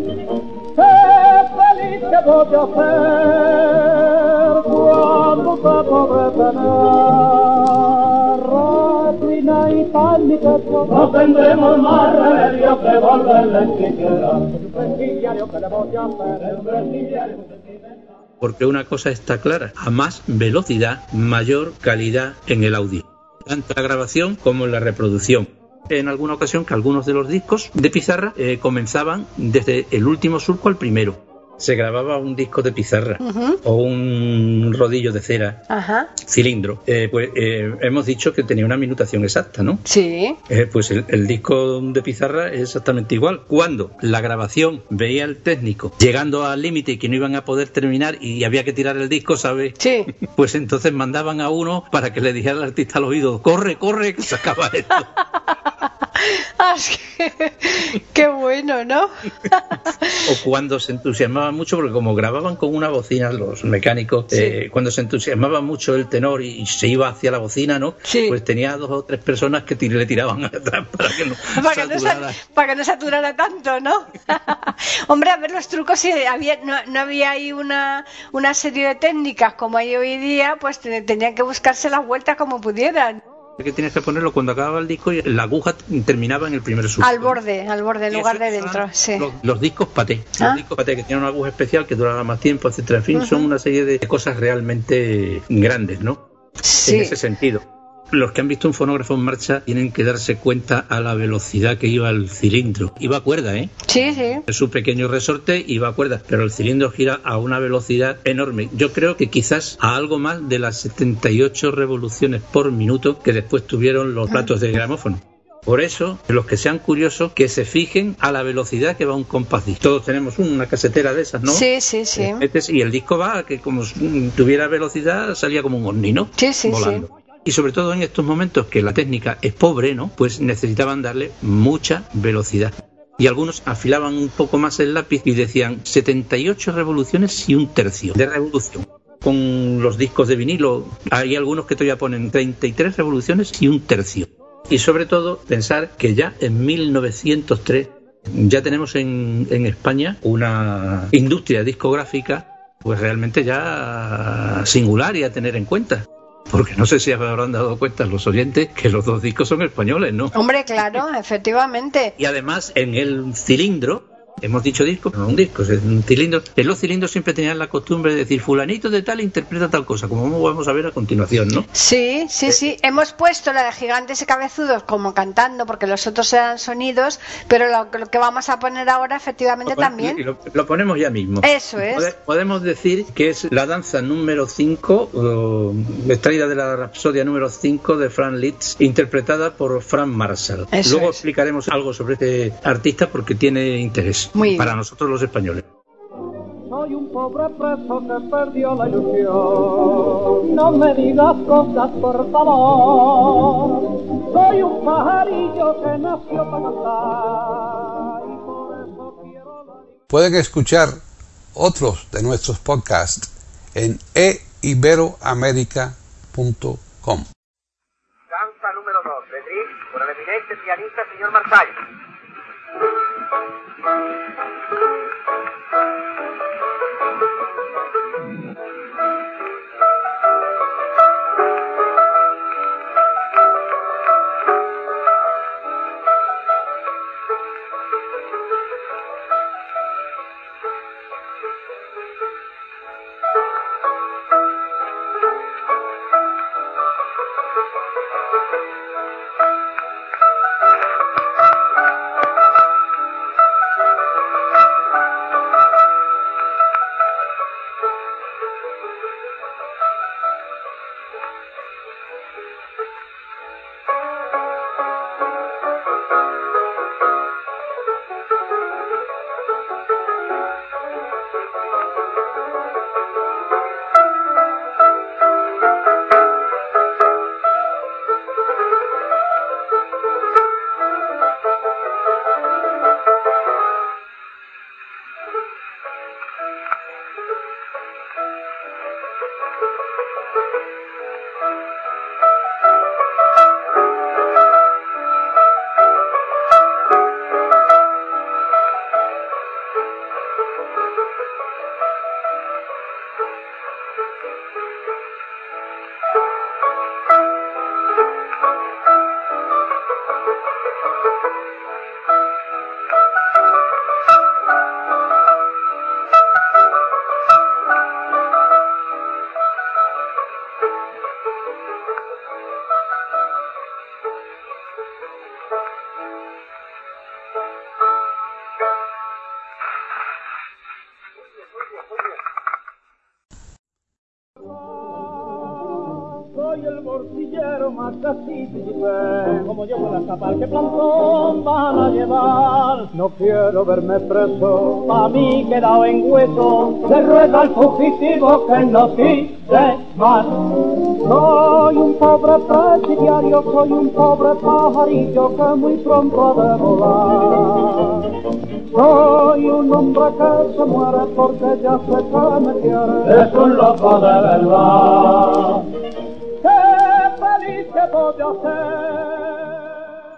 Qué feliz que voy a ser cuando te podré tener. Reina y tal mi techo, no tendremos más remedio que volverle siquiera. Prestigiario que le voy a hacer, un prestigiario porque una cosa está clara, a más velocidad, mayor calidad en el audio, tanto la grabación como en la reproducción. En alguna ocasión que algunos de los discos de pizarra eh, comenzaban desde el último surco al primero se grababa un disco de pizarra o un rodillo de cera, cilindro, eh, pues eh, hemos dicho que tenía una minutación exacta, ¿no? Sí. Eh, pues el, disco de pizarra es exactamente igual. Cuando la grabación veía el técnico llegando al límite y que no iban a poder terminar y había que tirar el disco, ¿sabes? Sí. Pues entonces mandaban a uno para que le dijera al artista al oído, corre, corre, que se acaba esto. Qué bueno, ¿no? o cuando se entusiasmaban mucho, porque como grababan con una bocina los mecánicos, eh, cuando se entusiasmaba mucho el tenor y, se iba hacia la bocina, ¿no? Pues tenía dos o tres personas que le tiraban atrás para que no para que no, para que no saturara tanto, ¿no? Hombre, a ver los trucos, si había, no, había ahí una, una serie de técnicas como hay hoy día, pues tenían que buscarse las vueltas como pudieran que tienes que ponerlo cuando acababa el disco y la aguja terminaba en el primer surco. Al borde, al borde, en lugar de dentro, sí. Los, discos paté, los ah. discos paté que tienen una aguja especial que duraba más tiempo, etcétera. En fin, son una serie de cosas realmente grandes, ¿no? Sí. En ese sentido los que han visto un fonógrafo en marcha tienen que darse cuenta a la velocidad que iba el cilindro. Iba a cuerda, ¿eh? Sí, sí. Es un pequeño resorte iba a cuerda, pero el cilindro gira a una velocidad enorme. Yo creo que quizás a algo más de las 78 revoluciones por minuto que después tuvieron los platos de gramófono. Por eso, los que sean curiosos, que se fijen a la velocidad que va un compás Todos tenemos una casetera de esas, ¿no? Sí, sí, sí. Y el disco va, que como tuviera velocidad, salía como un horni, ¿no? Sí, sí, Volando. sí y sobre todo en estos momentos que la técnica es pobre, ¿no? Pues necesitaban darle mucha velocidad. Y algunos afilaban un poco más el lápiz y decían 78 revoluciones y un tercio de revolución. Con los discos de vinilo hay algunos que todavía ponen 33 revoluciones y un tercio. Y sobre todo pensar que ya en 1903 ya tenemos en, en España una industria discográfica pues realmente ya singular y a tener en cuenta porque no sé si habrán dado cuenta los oyentes que los dos discos son españoles, ¿no? Hombre, claro, efectivamente. Y además en el cilindro hemos dicho disco, pero no un disco, es un cilindro. En los cilindros siempre tenían la costumbre de decir fulanito de tal interpreta tal cosa, como vamos a ver a continuación, ¿no? Sí, sí, eh, sí. Hemos puesto la de gigantes y cabezudos como cantando, porque los otros eran sonidos, pero lo, que vamos a poner ahora efectivamente también. Lo, ponemos ya mismo. Eso es. podemos decir que es la danza número 5, extraída de la rapsodia número 5 de Frank Litz, interpretada por Frank Marshall. Luego explicaremos algo sobre este artista porque tiene interés para nosotros los españoles. Soy un pobre preso que perdió la ilusión. No me digas cosas, por favor. Soy un pajarillo que nació para cantar. Y por eso quiero la... Pueden escuchar otros de nuestros podcasts en eiberoamerica.com. Danza número 2, Beatriz, por el eminente pianista señor Marsay. Thank you. Como yo ¿qué plantón van a llevar? No quiero verme preso, pa' mí quedado en hueso. Se ruega al fugitivo que no quise más. Soy un pobre presidiario, soy un pobre pajarillo que muy pronto ha de volar. Soy un hombre que se muere porque ya se que me quiere. Es un loco de verdad.